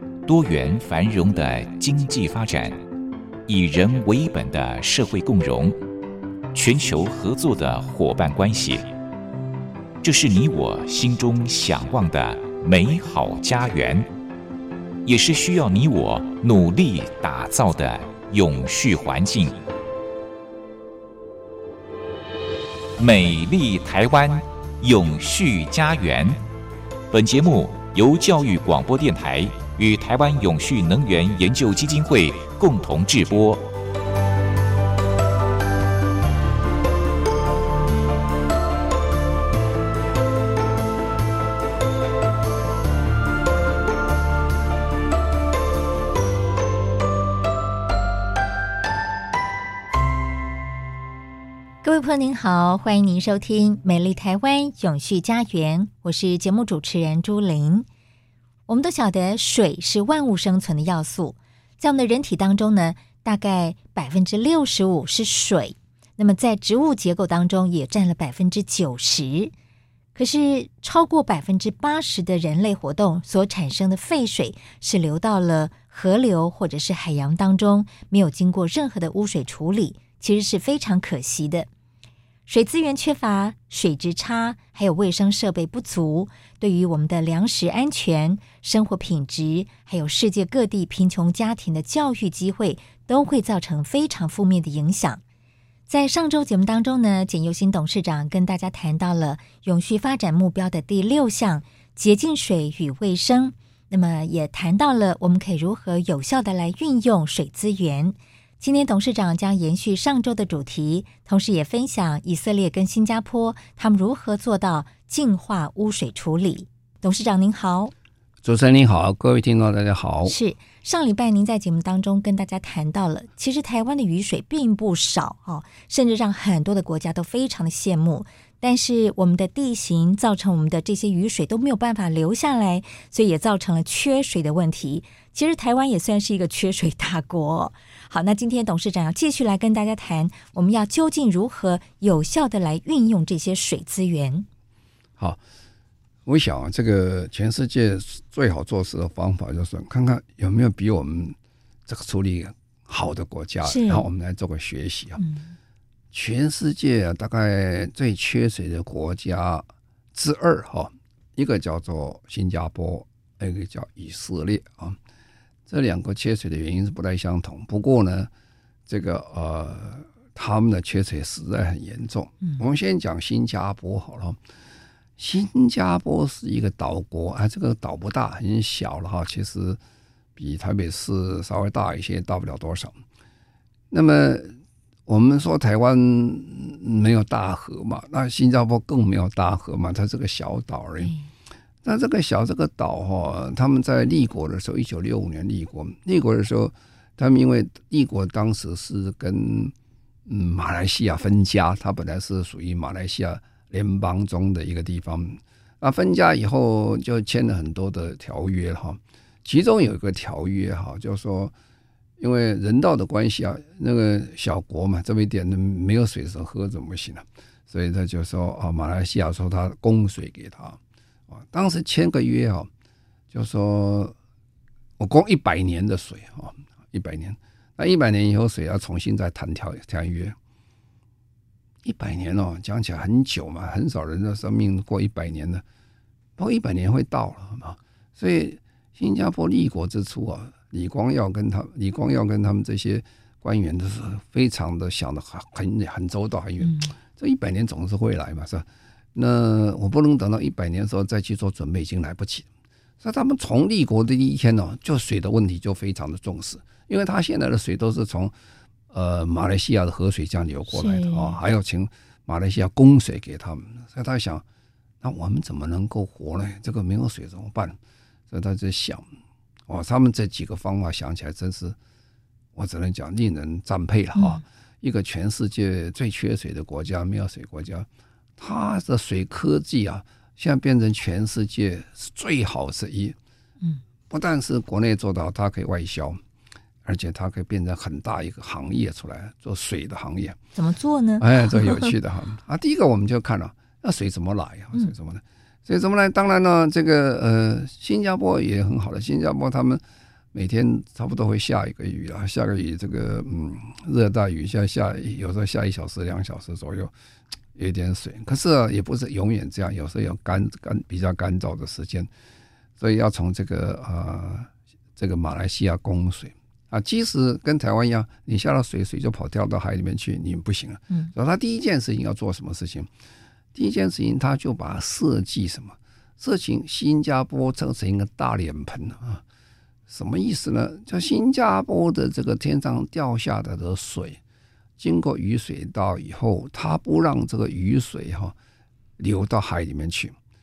多元繁荣的经济发展，以人为本的社会共融，全球合作的伙伴关系，这是你我心中向往的美好家园，也是需要你我努力打造的永续环境。美丽台湾，永续家园。本节目由教育广播电台与台湾永续能源研究基金会共同制播。您好，欢迎您收听《美丽台湾永续家园》，我是节目主持人朱玲。我们都晓得水是万物生存的要素，在我们的人体当中呢，大概百分之六十五是水，那么在植物结构当中也占了百分之九十。可是超过百分之八十的人类活动所产生的废水是流到了河流或者是海洋当中，没有经过任何的污水处理，其实是非常可惜的。水资源缺乏、水质差，还有卫生设备不足，对于我们的粮食安全、生活品质，还有世界各地贫穷家庭的教育机会，都会造成非常负面的影响。在上周节目当中呢，简又新董事长跟大家谈到了永续发展目标的第六项——洁净水与卫生。那么也谈到了我们可以如何有效地来运用水资源。今天董事长将延续上周的主题，同时也分享以色列跟新加坡他们如何做到净化污水处理。董事长您好，主持人您好，各位听众大家好。是上礼拜您在节目当中跟大家谈到了，其实台湾的雨水并不少哦，甚至让很多的国家都非常的羡慕。但是我们的地形造成我们的这些雨水都没有办法流下来，所以也造成了缺水的问题。其实台湾也算是一个缺水大国。好，那今天董事长要继续来跟大家谈，我们要究竟如何有效的来运用这些水资源？好，我想啊，这个全世界最好做事的方法就是看看有没有比我们这个处理好的国家，然后我们来做个学习啊。嗯全世界啊，大概最缺水的国家之二哈，一个叫做新加坡，一个叫以色列啊。这两个缺水的原因是不太相同，不过呢，这个呃，他们的缺水实在很严重。我们先讲新加坡好了。新加坡是一个岛国啊，这个岛不大，很小了哈，其实比台北市稍微大一些，大不了多少。那么。我们说台湾没有大河嘛，那新加坡更没有大河嘛，它是个小岛而已。那这个小这个岛哈，他们在立国的时候，一九六五年立国，立国的时候，他们因为立国当时是跟嗯马来西亚分家，它本来是属于马来西亚联邦中的一个地方，那分家以后就签了很多的条约哈，其中有一个条约哈，就是说。因为人道的关系啊，那个小国嘛，这么一点没有水时候喝怎么行呢？所以他就说啊，马来西亚说他供水给他啊，当时签个约啊，就说我供一百年的水啊，一百年，那一百年以后水要重新再谈条条约，一百年哦，讲起来很久嘛，很少人的生命过一百年的，不过一百年会到了啊，所以新加坡立国之初啊。李光耀跟他，李光耀跟他们这些官员都是非常的想的很很很周到很远，这一百年总是会来嘛，是吧？那我不能等到一百年的时候再去做准备，已经来不及。所以他们从立国的第一天呢，就水的问题就非常的重视，因为他现在的水都是从呃马来西亚的河水这样流过来的啊，还要请马来西亚供水给他们，所以他想，那我们怎么能够活呢？这个没有水怎么办？所以他在想。哦，他们这几个方法想起来真是，我只能讲令人赞佩了哈。一个全世界最缺水的国家，没有水国家，它的水科技啊，现在变成全世界最好之一。嗯，不但是国内做到，它可以外销，而且它可以变成很大一个行业出来，做水的行业。怎么做呢？哎，这有趣的哈。啊，第一个我们就看了，那水怎么来啊？水怎么来？所以怎么来？当然呢，这个呃，新加坡也很好的。新加坡他们每天差不多会下一个雨啊，下个雨，这个嗯，热带雨下下，有时候下一小时、两小时左右，有一点水。可是啊，也不是永远这样，有时候有干干比较干燥的时间，所以要从这个呃，这个马来西亚供水啊。即使跟台湾一样，你下了水，水就跑掉到海里面去，你不行了。嗯，所以他第一件事情要做什么事情？第一件事情，他就把设计什么设计新加坡做成一个大脸盆啊，什么意思呢？就新加坡的这个天上掉下来的水，经过雨水道以后，它不让这个雨水哈流到海里面去